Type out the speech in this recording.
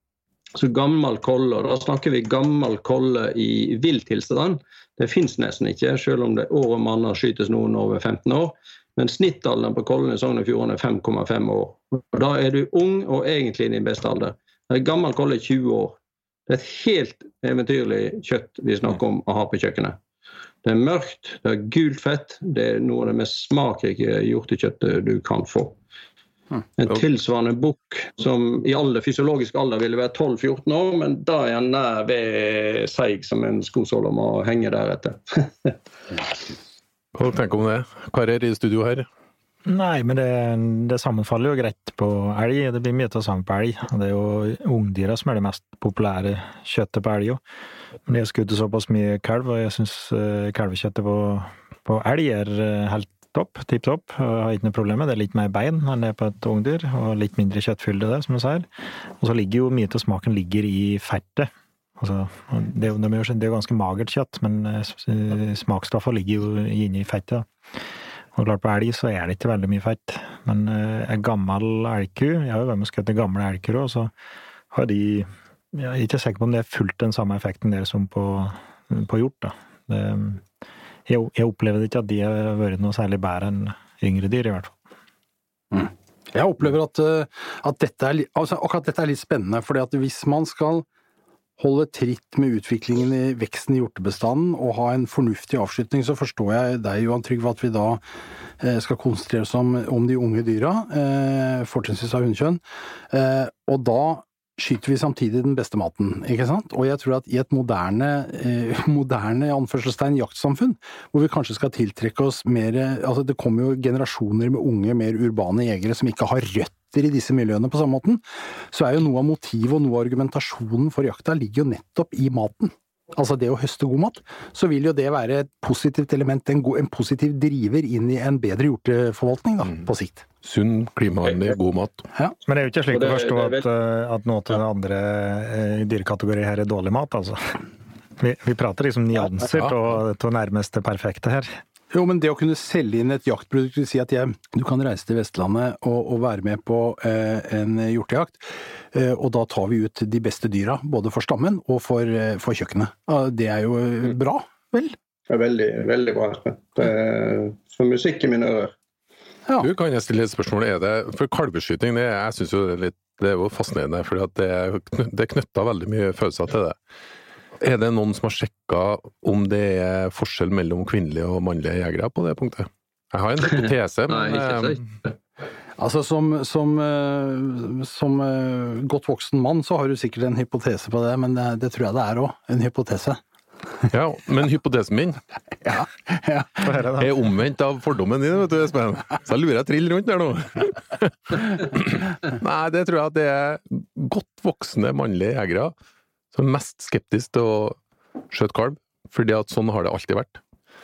Så gammel kolle, og da snakker vi gammel kolle i vill tilstand. Det fins nesten ikke, selv om det året manner skytes noen over 15 år. Men snittalderen på Kollen i Sogn og Fjordane er 5,5 år. Og Da er du ung og egentlig i din beste alder. En gammel kolle er 20 år. Det er et helt eventyrlig kjøtt vi snakker om å ha på kjøkkenet. Det er mørkt, det er gult fett. Det er noe av det mest smakrike hjortekjøttet du kan få. Hm. En tilsvarende bukk som i alle fysiologisk alder ville være 12-14 år, men da er han nær ved seig som en skosåle og må henge deretter. Hva tenker du om det? Karer i studio her? Nei, men det, det, sammenfaller jo greit på elg. Det blir mye av sammen på elg. Det er jo ungdyra som er det mest populære kjøttet på elg. Men jeg har skutt såpass mye kalv, og jeg syns uh, kalvekjøttet på, på, elg er uh, helt topp. Tipp topp. Har ikke noe problem med det. Det er litt mer bein enn det er på et ungdyr, og litt mindre kjøttfylde der, som du sier. Og så ligger jo mye av smaken ligger i fettet. Altså, det, er jo, det er ganske magert kjøtt, men eh, smaksstoffene ligger jo inne i fettet. Og klart På elg så er det ikke veldig mye fett, men eh, en gammel elgku Jeg har jo vært med og skutt gamle elgkuer, og så har de Jeg er ikke sikker på om det er fullt den samme effekten der som på, på hjort. da. Det, jeg, jeg, opplever ikke at de har vært noe særlig bedre enn yngre dyr, i hvert fall. Mm. Jeg opplever at, eh, at dette er, altså, akkurat dette er litt spennende, at hvis man skal holde tritt med utviklingen i veksten i hjortebestanden og ha en fornuftig avslutning, så forstår jeg deg, Johan Trygve, at vi da eh, skal konsentrere oss om, om de unge dyra, eh, fortrinnsvis av hunnkjønn. Eh, og da skyter vi samtidig den beste maten, ikke sant? Og jeg tror at i et moderne, eh, moderne anførselstegn jaktsamfunn, hvor vi kanskje skal tiltrekke oss mer Altså det kommer jo generasjoner med unge, mer urbane jegere som ikke har røtter i disse miljøene på samme måten, så er jo noe av motivet og noe av argumentasjonen for jakta ligger jo nettopp i maten. Altså det å høste god mat, så vil jo det være et positivt element, en, god, en positiv driver inn i en bedre hjorteforvaltning, da, mm. på sikt. Sunn, klimavennlig, god mat. Ja. Men det er jo ikke slik å forstå at, eh, at noe til den andre eh, her er dårlig mat, altså. Vi, vi prater liksom nyanser av ja, ja. nærmeste perfekte her. Jo, men det å kunne selge inn et jaktprodukt, vil si at jeg, du kan reise til Vestlandet og, og være med på eh, en hjortejakt, eh, og da tar vi ut de beste dyra, både for stammen og for, eh, for kjøkkenet. Det er jo eh, bra, vel? Det er veldig, veldig bra. Det er som musikk i mine ører. Ja. Du, kan jeg stille et spørsmål? Er det, for kalveskyting, det, jeg synes jo det er, litt, det er jo fascinerende, for det, det knytta veldig mye følelser til det. Er det noen som har sjekka om det er forskjell mellom kvinnelige og mannlige jegere på det punktet? Jeg har en hypotese, men Nei, ikke eh, Altså, som, som, eh, som, eh, godt voksen mann så har du sikkert en hypotese på det, men det, det tror jeg det er òg. En hypotese. Ja, men hypotesen min ja, ja. er omvendt av fordommen din, vet du, Espen. Så jeg lurer jeg trill rundt der nå. Nei, det tror jeg at det er godt voksne mannlige jegere som er mest skeptiske til å skjøte kalv, fordi at sånn har det alltid vært.